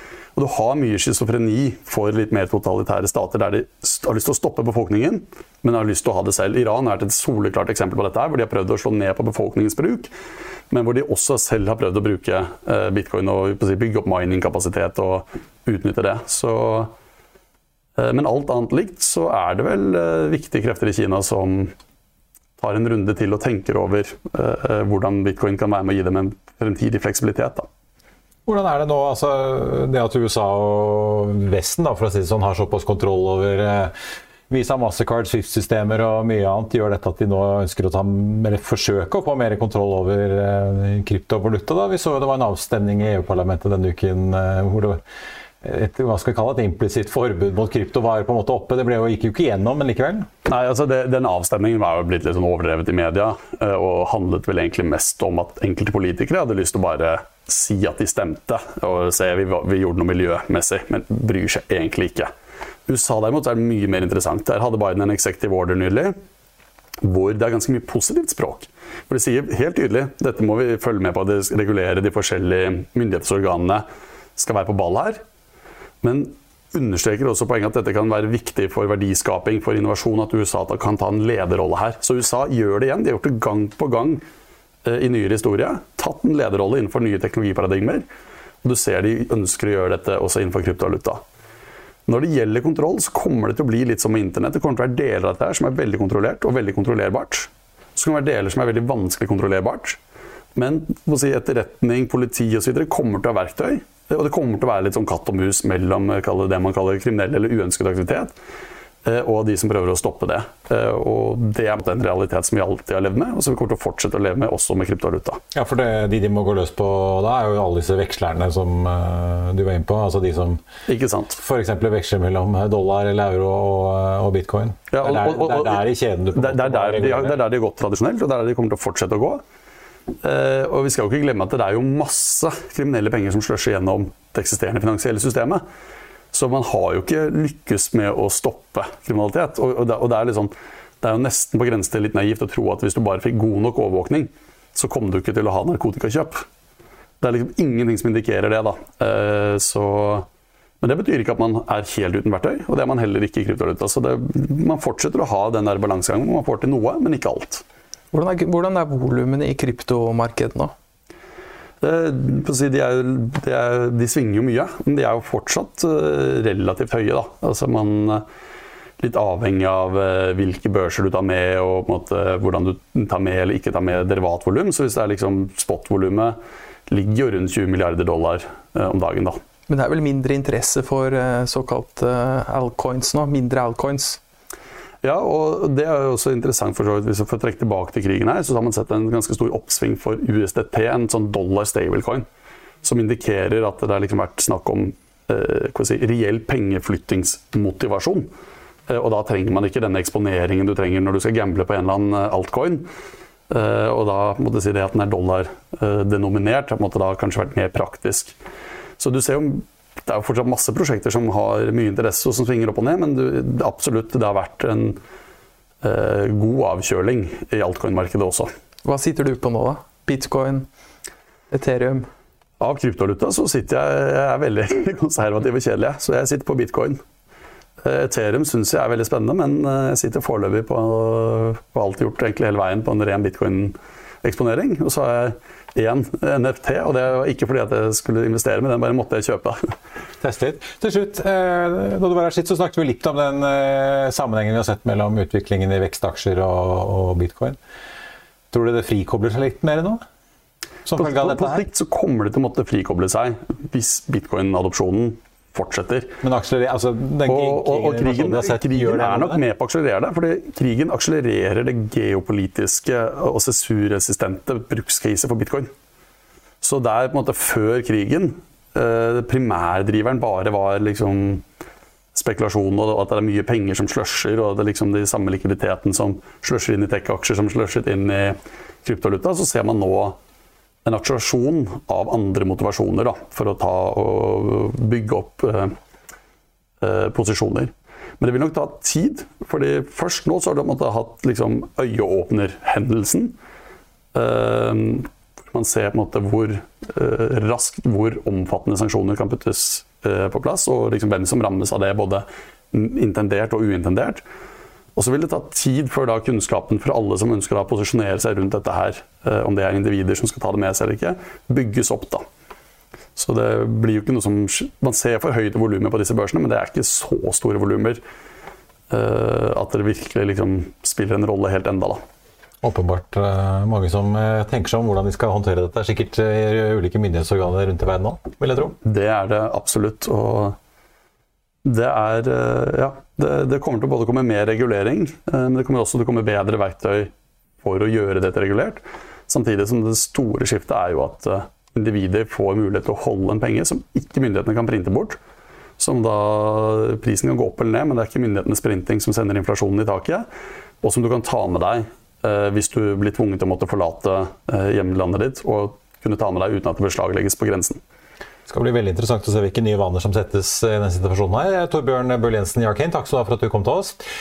Og du har mye schizofreni for litt mer totalitære stater der de har lyst til å stoppe befolkningen, men har lyst til å ha det selv. Iran er et soleklart eksempel på dette, hvor de har prøvd å slå ned på befolkningens bruk, men hvor de også selv har prøvd å bruke eh, bitcoin og bygge opp mining-kapasitet og utnytte det. Så, eh, men alt annet likt så er det vel eh, viktige krefter i Kina som tar en runde til og tenker over hvordan bitcoin kan være med å gi dem en fremtidig fleksibilitet. Da. Hvordan er det nå, altså, det at USA og Vesten da, for å si det sånn, har såpass kontroll over eh, Visa Mastercard, Swift-systemer og mye annet, gjør dette at de nå ønsker å ta, eller forsøke å få mer kontroll over eh, kryptovaluta? Da? Vi så jo det var en avstemning i EU-parlamentet denne uken eh, hvor det et, hva skal vi kalle et implisitt forbud mot krypto på en måte oppe. Det ble jo, gikk jo ikke gjennom, men likevel? Nei, altså det, Den avstemningen var jo blitt litt sånn overdrevet i media, eh, og handlet vel egentlig mest om at enkelte politikere hadde lyst til å bare si at de stemte, og se vi, vi gjorde noe miljømessig, men bryr seg egentlig ikke. USA derimot er mye mer interessant. Der hadde Biden en executive order nylig hvor det er ganske mye positivt språk. For De sier helt tydelig dette må vi følge med på, at det regulerer de forskjellige myndighetsorganene skal være på ball her. Men understreker også poenget at dette kan være viktig for verdiskaping, for innovasjon, at USA kan ta en lederrolle her. Så USA gjør det igjen. De har gjort det gang på gang eh, i nyere historie. Tatt en lederrolle innenfor nye teknologiparadigmer. Og du ser de ønsker å gjøre dette også innenfor kryptovaluta. Når det gjelder kontroll, så kommer det til å bli litt som med internett. Det kommer til å være deler av dette her som er veldig kontrollert og veldig kontrollerbart. Så kan det være deler som er veldig vanskelig kontrollerbart. Men si, etterretning, politi osv. kommer til å ha verktøy og det kommer til å være litt sånn katt og mus mellom eh, det man kaller kriminell eller uønsket aktivitet, eh, og de som prøver å stoppe det. Eh, og Det er en realitet som vi alltid har levd med, og som vi kommer til å fortsette å leve med også med kryptovaluta. Ja, for det, De de må gå løs på da, er jo alle disse vekslerne som du var inne på. altså De som f.eks. veksler mellom dollar eller euro og, og bitcoin. Ja, og, og, det, er der, det er der i kjeden du på det, de, det er der de har gått tradisjonelt, og det er der de kommer til å fortsette å gå. Uh, og vi skal jo ikke glemme at det er jo masse kriminelle penger som sløsjer gjennom det eksisterende finansielle systemet. Så man har jo ikke lykkes med å stoppe kriminalitet. Og, og, det, og det, er liksom, det, er jo nesten på grensen til litt naivt å tro at hvis du bare fikk god nok overvåkning, så kom du ikke til å ha narkotikakjøp. Det er liksom ingenting som indikerer det. da. Uh, så, men det betyr ikke at man er helt uten verktøy, og det er man heller ikke i kryptovaluta. Så man fortsetter å ha den der balansegangen. Man får til noe, men ikke alt. Hvordan er, hvordan er volumene i kryptomarkedet nå? De, er, de, er, de, svinger jo mye, men de er jo fortsatt eh, relativt høye. Altså man eh, Litt avhengig av eh, hvilke børser du tar med, og måte, hvordan du tar med eller ikke tar med derivatvolum. Så hvis det er liksom spot-volumet ligger jo rundt 20 milliarder dollar om dagen. da. Men det er vel mindre interesse for såkalt alcoins nå? Mindre alcoins? Ja, og det er jo også interessant for så vidt. Hvis vi får trekke tilbake til krigen her, så har man sett en ganske stor oppsving for USDT, en sånn dollar stablecoin, som indikerer at det har liksom vært snakk om eh, si, reell pengeflyttingsmotivasjon. Eh, og da trenger man ikke denne eksponeringen du trenger når du skal gamble på en eller annen eh, altcoin. Eh, og da måtte si det at den er dollar-denominert, eh, da kanskje vært mer praktisk. Så du ser jo det er jo fortsatt masse prosjekter som har mye interesse og som svinger opp og ned, men du, absolutt det har vært en eh, god avkjøling i altcoin-markedet også. Hva sitter du på nå, da? Bitcoin? Ethereum? Av kryptovaluta så sitter jeg, jeg er veldig konservativ og kjedelig, så jeg sitter på bitcoin. Eh, Ethereum syns jeg er veldig spennende, men eh, jeg sitter foreløpig på, på alt gjort egentlig hele veien på en ren bitcoin-eksponering. Og så har jeg én NFT, og det var ikke fordi at jeg skulle investere, men den bare måtte jeg kjøpe. Testet. Til slutt, eh, da du var her sitt, så snakket vi litt om den eh, sammenhengen vi har sett mellom utviklingen i vekstaksjer og, og bitcoin. Tror du det frikobler seg litt mer nå? Som på, på, på sikt så kommer det til å måtte frikoble seg hvis bitcoin-adopsjonen fortsetter. Men altså, den og, og, og krigen, krigen er nok med på å akselerere det. fordi krigen akselererer det geopolitiske og sensurresistente brukskriset for bitcoin. Så der på en måte før krigen eh, primærdriveren bare var liksom spekulasjon og at det er mye penger som slusher, og det er liksom de samme likviditeten som slusher inn i tech-aksjer som slushet inn i kryptovaluta, så ser man nå en akselerasjon av andre motivasjoner da, for å ta og bygge opp eh, eh, posisjoner. Men det vil nok ta tid. fordi først nå så har man hatt liksom, øyeåpnerhendelsen. Eh, man ser på en måte hvor eh, raskt hvor omfattende sanksjoner kan puttes eh, på plass, og liksom hvem som rammes av det, både intendert og uintendert. Og så vil det ta tid før da kunnskapen for alle som ønsker å posisjonere seg rundt dette her, eh, om det er individer som skal ta det med seg eller ikke, bygges opp. da. Så det blir jo ikke noe som Man ser for høyde volumer på disse børsene, men det er ikke så store volumer uh, at det virkelig liksom spiller en rolle helt enda da. Åpenbart uh, mange som tenker seg om hvordan de skal håndtere dette. Er sikkert ulike myndighetsorganer rundt i verden nå, vil jeg tro. Det er det absolutt. Og det er Ja, det, det kommer til å både komme mer regulering, men det kommer også til å komme bedre verktøy for å gjøre dette regulert. Samtidig som det store skiftet er jo at individer får mulighet til å holde en penge som ikke myndighetene kan printe bort. Som da prisen kan gå opp eller ned, men det er ikke myndighetenes printing som sender inflasjonen i taket. Og som du kan ta med deg Eh, hvis du blir tvunget til å måtte forlate eh, hjemlandet ditt og kunne ta med deg uten at det beslaglegges på grensen. Det skal bli veldig interessant å se hvilke nye vaner som settes i denne situasjonen. her. Torbjørn Bøhl Jensen i Arcane, takk for at du kom til oss.